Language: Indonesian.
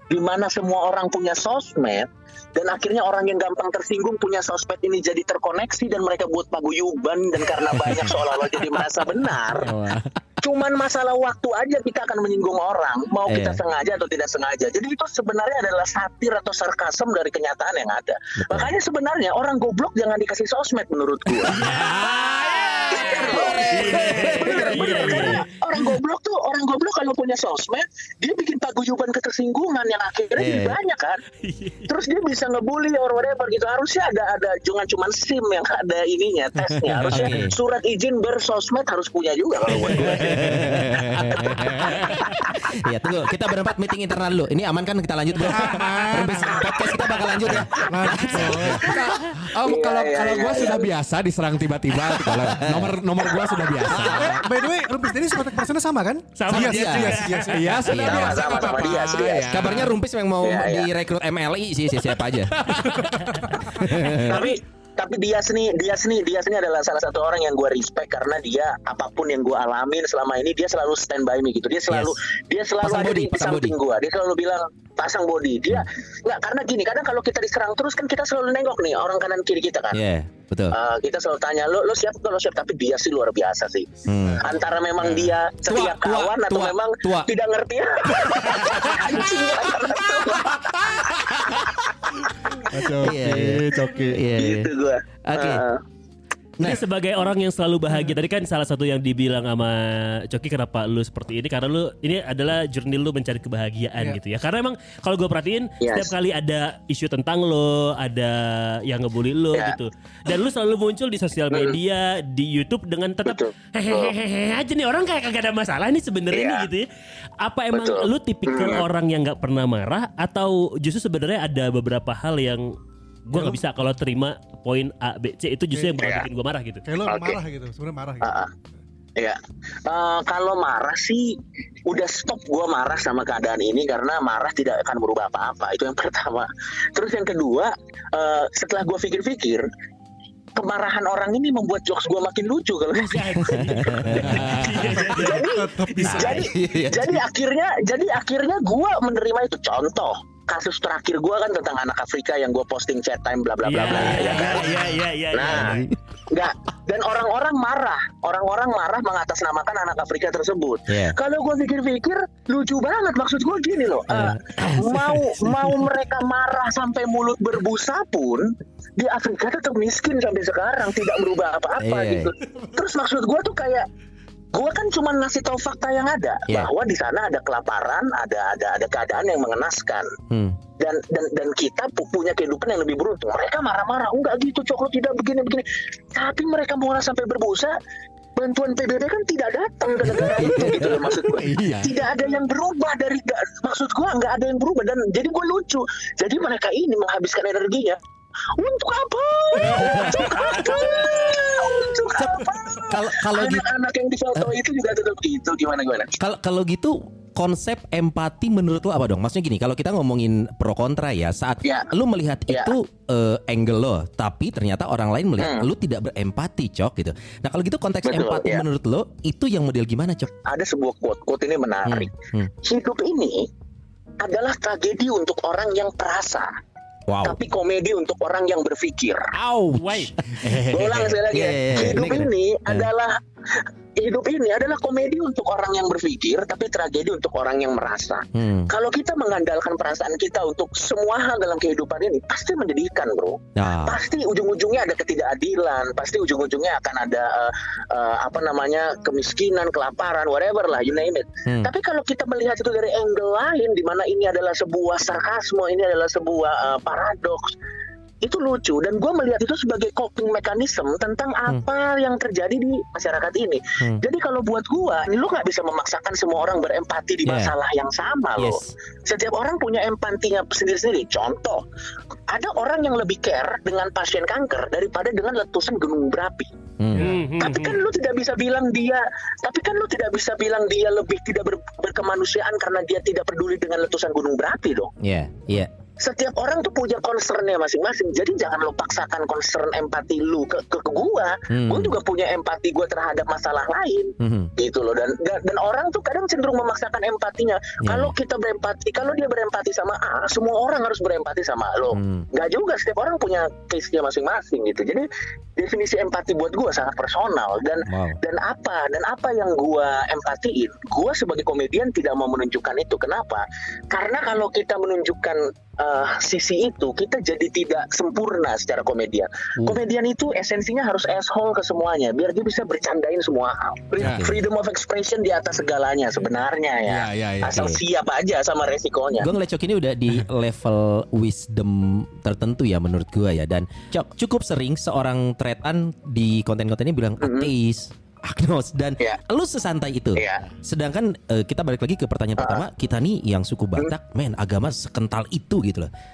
di mana semua orang punya sosmed dan akhirnya orang yang gampang tersinggung punya sosmed ini jadi terkoneksi dan mereka buat paguyuban dan karena banyak seolah-olah jadi merasa benar. Cuman masalah waktu aja kita akan menyinggung orang mau Iya. kita sengaja atau tidak sengaja. Jadi itu sebenarnya adalah satir atau sarkasem dari kenyataan yang ada. Makanya sebenarnya orang goblok jangan dikasih sosmed menurut gua. Bener. orang goblok tuh orang goblok kalau punya sosmed dia bikin paguyuban ketersinggungan yang akhirnya Iya. banyak kan. Terus dia bisa ngebully or whatever gitu harusnya ada ada jangan cuma sim yang ada ininya tesnya harusnya Oke. surat izin bersosmed harus punya juga kalau gue Ya tunggu, kita berempat meeting internal dulu. Ini aman kan kita lanjut bro? Podcast kita bakal lanjut ya. Oh, Iya, kalau iya, kalau iya, gua iya. sudah biasa diserang tiba-tiba kalau nomor nomor gua sudah biasa. By the way, Rumpis tadi kontak personnya sama kan? Sama dia. Iya, Iya. nggak sama dia, dia. Ya. Kabarnya Rumpis yang mau Iya, iya. direkrut MLI sih, sih siapa aja. tapi tapi Dias nih Dias nih Dias nih adalah salah satu orang yang gue respect karena dia apa pun yang gue alamin selama ini dia selalu stand by me gitu. Dia selalu dia selalu Pasang ada body, di samping gue dia selalu bilang pasang body dia nggak karena gini kadang kalau kita diserang terus kan kita selalu nengok nih orang kanan kiri kita kan Iya, betul. Eh, kita selalu tanya lo lo siap kalau siap tapi dia sih luar biasa sih Hmm. antara memang dia setiap tua, kawan atau tua, memang tua. tidak ngerti Anjing, Coki, Iya, iya. coki. Gitu gue Oke. Nah, sebagai orang yang selalu bahagia tadi kan salah satu yang dibilang sama Coki kenapa lu seperti ini karena lu ini adalah journey lu mencari kebahagiaan Iya. gitu ya. Karena emang kalau gue perhatiin Yes. setiap kali ada isu tentang lo, ada yang ngebully lo Ya. gitu. Dan lu selalu muncul di sosial media, di YouTube dengan tetap hehehe aja nih orang kayak kagak ada masalah nih sebenarnya nih gitu ya. Apa emang Betul. lu tipikal orang yang nggak pernah marah atau justru sebenarnya ada beberapa hal yang gue nggak bisa kalau terima poin A B C itu justru yang bakal Iya. bikin gue marah gitu. Kayak lo Oke. marah gitu, sebenarnya marah gitu. Ah. Iya, Eh, kalau marah sih udah stop gua marah sama keadaan ini karena marah tidak akan berubah apa-apa. Itu yang pertama. Terus yang kedua, eh, setelah gua pikir-pikir, kemarahan orang ini membuat jokes gue makin lucu kalau Tetap bisa. jadi Iya. jadi akhirnya jadi akhirnya gue menerima itu contoh kasus terakhir gue kan tentang anak Afrika yang gue posting chat time bla bla bla bla ya kan Iya iya iya. Nah, enggak. Dan orang-orang marah, orang-orang marah mengatasnamakan anak Afrika tersebut. Iya. Kalau gue pikir-pikir, lucu banget. Maksud gue gini loh, eh, mau mau mereka marah sampai mulut berbusa pun, di Afrika tetap miskin sampai sekarang, tidak berubah apa-apa Iya. gitu. Terus maksud gue tuh kayak Gue kan cuma ngasih tahu fakta yang ada Iya. bahwa di sana ada kelaparan, ada ada ada keadaan yang mengenaskan Hmm. dan dan dan kita pu- punya kehidupan yang lebih beruntung. Mereka marah-marah, enggak gitu, coklat tidak begini begini. Tapi mereka marah sampai berbusa. Bantuan PBB kan tidak datang ke negara itu gitu loh maksud gue. Iya. Tidak ada yang berubah dari da- maksud gue nggak ada yang berubah dan jadi gue lucu. Jadi mereka ini menghabiskan energinya untuk apa? Untuk apa? Untuk apa? Kalau kalau gitu Anak-anak yang difoto itu juga tetap gitu gimana gimana? Kalau kalau gitu konsep empati menurut lo apa dong? Maksudnya gini, kalau kita ngomongin pro kontra ya, saat Ya. lu melihat Ya. itu eh, angle lo, tapi ternyata orang lain melihat Hmm. lu tidak berempati, cok gitu. Nah kalau gitu konteks Betul, empati ya. menurut lo itu yang model gimana, cok? Ada sebuah quote, quote ini menarik. Hmm. hidup ini adalah tragedi untuk orang yang perasa, Wow. tapi komedi untuk orang yang berpikir. Ouch. Ulang sekali lagi. Iya, ya. iya, iya. Hidup Ini ini adalah hidup ini adalah komedi untuk orang yang berpikir, tapi tragedi untuk orang yang merasa. Hmm. Kalau kita mengandalkan perasaan kita untuk semua hal dalam kehidupan ini, pasti menyedihkan, bro. Nah, Pasti ujung-ujungnya ada ketidakadilan, pasti ujung-ujungnya akan ada eh, eh, apa namanya kemiskinan, kelaparan, whatever lah, you name it. Hmm. Tapi kalau kita melihat itu dari angle lain, di mana ini adalah sebuah sarkasme, ini adalah sebuah eh, paradoks, itu lucu. Dan gue melihat itu sebagai coping mechanism tentang apa yang terjadi di masyarakat ini. Hmm. Jadi kalau buat gue, lu nggak bisa memaksakan semua orang berempati di Yeah. masalah yang sama loh. Yes. Setiap orang punya empatinya sendiri-sendiri. Contoh, ada orang yang lebih care dengan pasien kanker daripada dengan letusan gunung berapi. Hmm. Hmm, Tapi kan lu tidak bisa bilang dia, tapi kan lu tidak bisa bilang dia lebih tidak ber- berkemanusiaan karena dia tidak peduli dengan letusan gunung berapi dong. Iya, iya. Setiap orang tuh punya concernnya masing-masing. Jadi jangan lo paksakan concern empati lu ke ke, ke gua. Hmm. Gua juga punya empati gua terhadap masalah lain Hmm. gitu loh dan dan, dan orang tuh kadang cenderung memaksakan empatinya. Ya, kalau ya. kita berempati, kalau dia berempati sama A, semua orang harus berempati sama lo. Hmm. Nggak juga setiap orang punya case-nya masing-masing gitu. Jadi definisi empati buat gua sangat personal dan Wow. dan apa dan apa yang gua empatiin gua sebagai komedian tidak mau menunjukkan itu kenapa karena kalau kita menunjukkan eh, sisi itu kita jadi tidak sempurna secara komedian Hmm. komedian itu esensinya harus asshole ke semuanya biar dia bisa bercandain semua hal Free- Ya. freedom of expression di atas segalanya sebenarnya ya Ya, ya, ya. asal Oke. siap aja sama resikonya Gue ngeliat Cok ini udah di level wisdom tertentu ya menurut gue ya Dan Cok cukup sering seorang tretan di konten-kontennya bilang ateis, agnos Dan Iya. lu sesantai itu Iya. Sedangkan eh, kita balik lagi ke pertanyaan pertama Kita nih yang suku Batak Men agama sekental itu gitu loh